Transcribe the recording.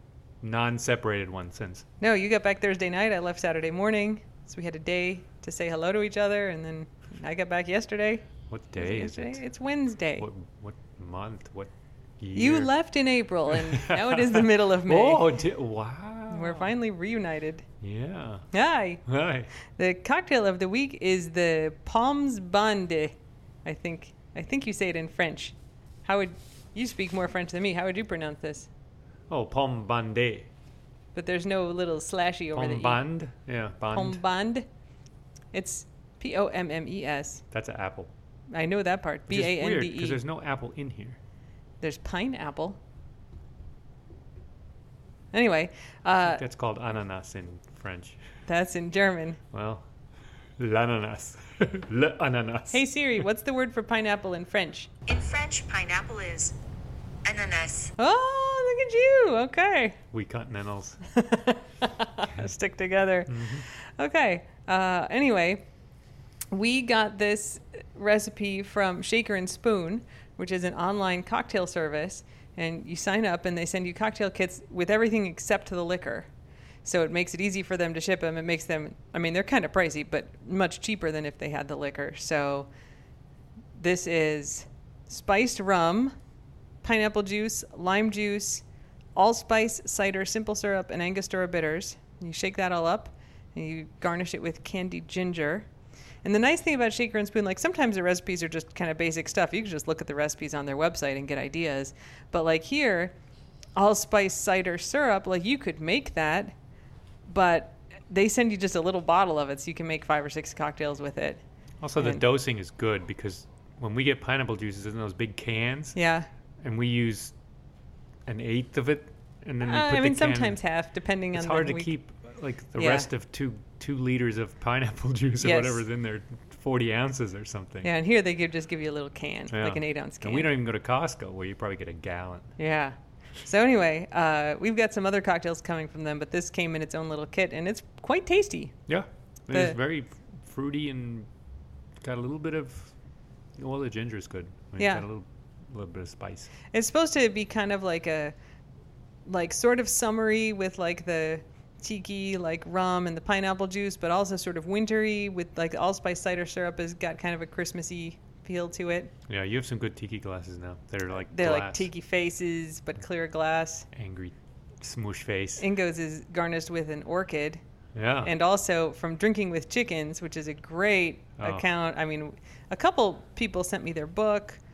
non-separated one since. No, you got back Thursday night. I left Saturday morning. So we had a day to say hello to each other. And then I got back yesterday. What day is yesterday? it? It's Wednesday. What what month? What year? you left in April, and now it is the middle of May. Oh, di- wow. We're finally reunited. Yeah. Hi. Hi. The cocktail of the week is the Palms Bande. I think I think you say it in French. How would you speak more French than me? How would you pronounce this? Oh, pom bande. But there's no little slashy over the Pom e. band. Yeah, band. Palm Bande. It's P O M M E S. That's an apple. I know that part. B Which is A N weird D because E. there's no apple in here. There's pineapple. Anyway, uh, That's called ananas in French. that's in German. Well, l'ananas. L'ananas. Hey Siri, what's the word for pineapple in French? In French, pineapple is ananas. Oh, look at you. Okay. We continentals. stick together. Okay. Uh, anyway, we got this recipe from Shaker and Spoon, which is an online cocktail service, and you sign up and they send you cocktail kits with everything except the liquor. So it makes it easy for them to ship them. It makes them, I mean, they're kind of pricey, but much cheaper than if they had the liquor. So this is spiced rum, pineapple juice, lime juice, allspice, cider, simple syrup, and Angostura bitters. You shake that all up and you garnish it with candied ginger. And the nice thing about Shaker and Spoon, like sometimes the recipes are just kind of basic stuff. You can just look at the recipes on their website and get ideas. But like here, allspice cider syrup, like you could make that, but they send you just a little bottle of it so you can make five or six cocktails with it. Also, the And- dosing is good because when we get pineapple juices in those big cans, Yeah. and we use an eighth of it, and then we Uh, put I mean, the can in. sometimes half, depending it's on hard the to week. keep like the Yeah. rest of two two liters of pineapple juice or Yes. whatever's in there, forty ounces or something. Yeah, and here they give just give you a little can, Yeah. like an eight ounce can. And we don't even go to Costco, where you probably get a gallon. Yeah. So anyway, uh, we've got some other cocktails coming from them, but this came in its own little kit, and it's quite tasty. Yeah, it's The- very f- fruity and got a little bit of. Well, the ginger is good. I mean, it's Yeah. got a little, little bit of spice. It's supposed to be kind of like a, like sort of summery with like the tiki, like rum and the pineapple juice, but also sort of wintry with like allspice cider syrup has got kind of a Christmassy feel to it. Yeah, you have some good tiki glasses now. They're like They're like glass. tiki faces, but clear glass. angry smoosh face. Ingo's is garnished with an orchid. yeah. and also from Drinking with Chickens, which is a great Oh. account. I mean, a couple people sent me their book.